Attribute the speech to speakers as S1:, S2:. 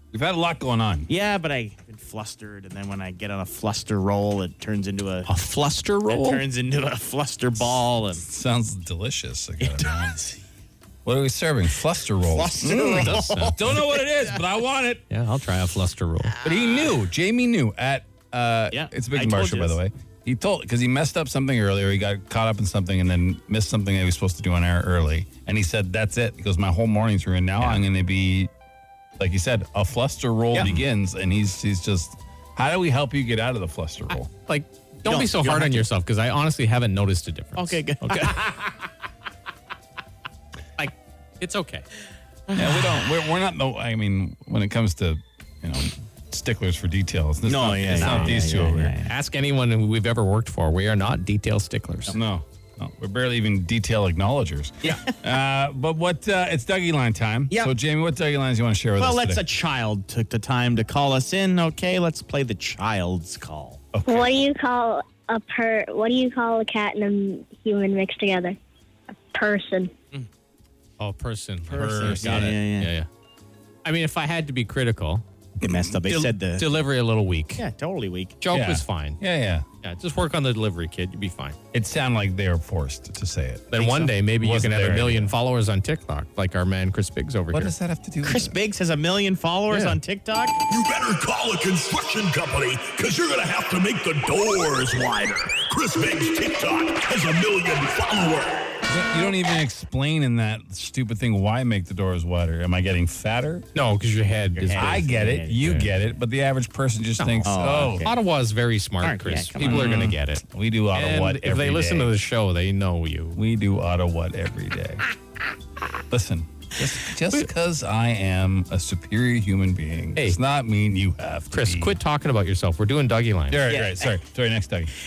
S1: We've had a lot going on.
S2: Yeah, but I've been flustered, and then when I get on a fluster roll, it turns into a,
S3: A fluster
S2: it
S3: roll?
S2: turns into a fluster ball and
S1: Sounds delicious. I gotta be honest. What are we serving? Fluster rolls.
S2: Fluster
S3: Mm.
S2: rolls.
S1: Don't know what it is, but I want it.
S3: Yeah, I'll try a fluster roll.
S2: Ah.
S1: But he knew. Jamie knew at uh
S2: Yeah,
S1: it's
S2: I
S1: Big
S2: told
S1: Marshall,
S2: you
S1: by the way.
S2: this.
S1: He told because he messed up something earlier. He got caught up in something and then missed something that he was supposed to do on air early. And he said, That's it. He goes, My whole morning's ruined. Now I'm gonna be like he said, a fluster roll begins and he's he's just how do we help you get out of the fluster roll?
S3: Like, don't,
S2: don't-
S3: be so
S2: you don't
S3: hard
S2: have
S3: on
S2: to.
S3: yourself because I honestly haven't noticed a difference.
S2: Okay, good.
S3: Okay. like, it's okay.
S1: Yeah, we don't. We're, we're not. The, I mean, when it comes to you know sticklers for details, it's
S2: No,
S1: not,
S2: yeah,
S1: it's
S2: yeah,
S1: not
S2: yeah,
S1: these
S2: yeah,
S1: two over
S2: yeah,
S1: here.
S3: Ask anyone who we've ever worked for. We are not detail sticklers.
S1: No, no, we're barely even detail acknowledgers.
S2: yeah.
S1: Uh, but what? Uh, it's Dougie line time.
S2: Yeah.
S1: So Jamie, what Dougie lines you want to share with
S2: Well,
S1: us?
S2: let's.
S1: today?
S2: A child took the time to call us in. Okay, let's play the child's call.
S3: Oh,
S4: What do you call a per? What do you call a cat and a human mixed together? A person.
S3: Oh, person. Her,
S2: Person.
S3: Got
S2: Yeah,
S3: it.
S2: yeah, yeah.
S3: I mean, if I had to be critical,
S2: They messed up. They
S3: del-
S2: said the.
S3: delivery a little weak.
S2: yeah, totally weak.
S3: Joke
S1: Yeah.
S3: was fine.
S1: Yeah, yeah.
S3: Yeah, just work on the delivery, kid. You'll be fine.
S1: It sounded like they were forced to say it.
S3: Then one day, maybe you
S1: Wasn't
S3: can have a
S1: there
S3: million followers on TikTok, like our man Chris Biggs over
S1: What
S3: here.
S1: does that have to do?
S2: Chris
S1: with
S2: Biggs has a million followers
S3: Yeah.
S2: on TikTok.
S5: You better call a construction company because you're going to have to make the doors wider. Chris Biggs' TikTok has a million followers.
S1: it? You don't even explain in that stupid thing why make the doors wider. Am I getting fatter?
S3: No, because your head is.
S2: head.
S1: I
S3: big.
S1: get it. You
S3: Yeah.
S1: get it. But the average person just thinks,
S2: Oh,
S1: oh,
S2: okay.
S3: Ottawa is very smart,
S2: Aren't-
S3: Chris.
S2: yeah, come
S3: People
S2: on.
S3: are going to get it.
S1: we do auto
S3: Mm. And
S1: what
S3: if they
S1: every
S3: listen
S1: day.
S3: to the show, they know you.
S1: We do auto what every day. Listen, just just because I am a superior human being
S3: Hey.
S1: does not mean you have to.
S3: Chris,
S1: be.
S3: quit talking about yourself. We're doing Dougie lines.
S1: All right,
S2: Yeah.
S1: right. Sorry, sorry. Next time.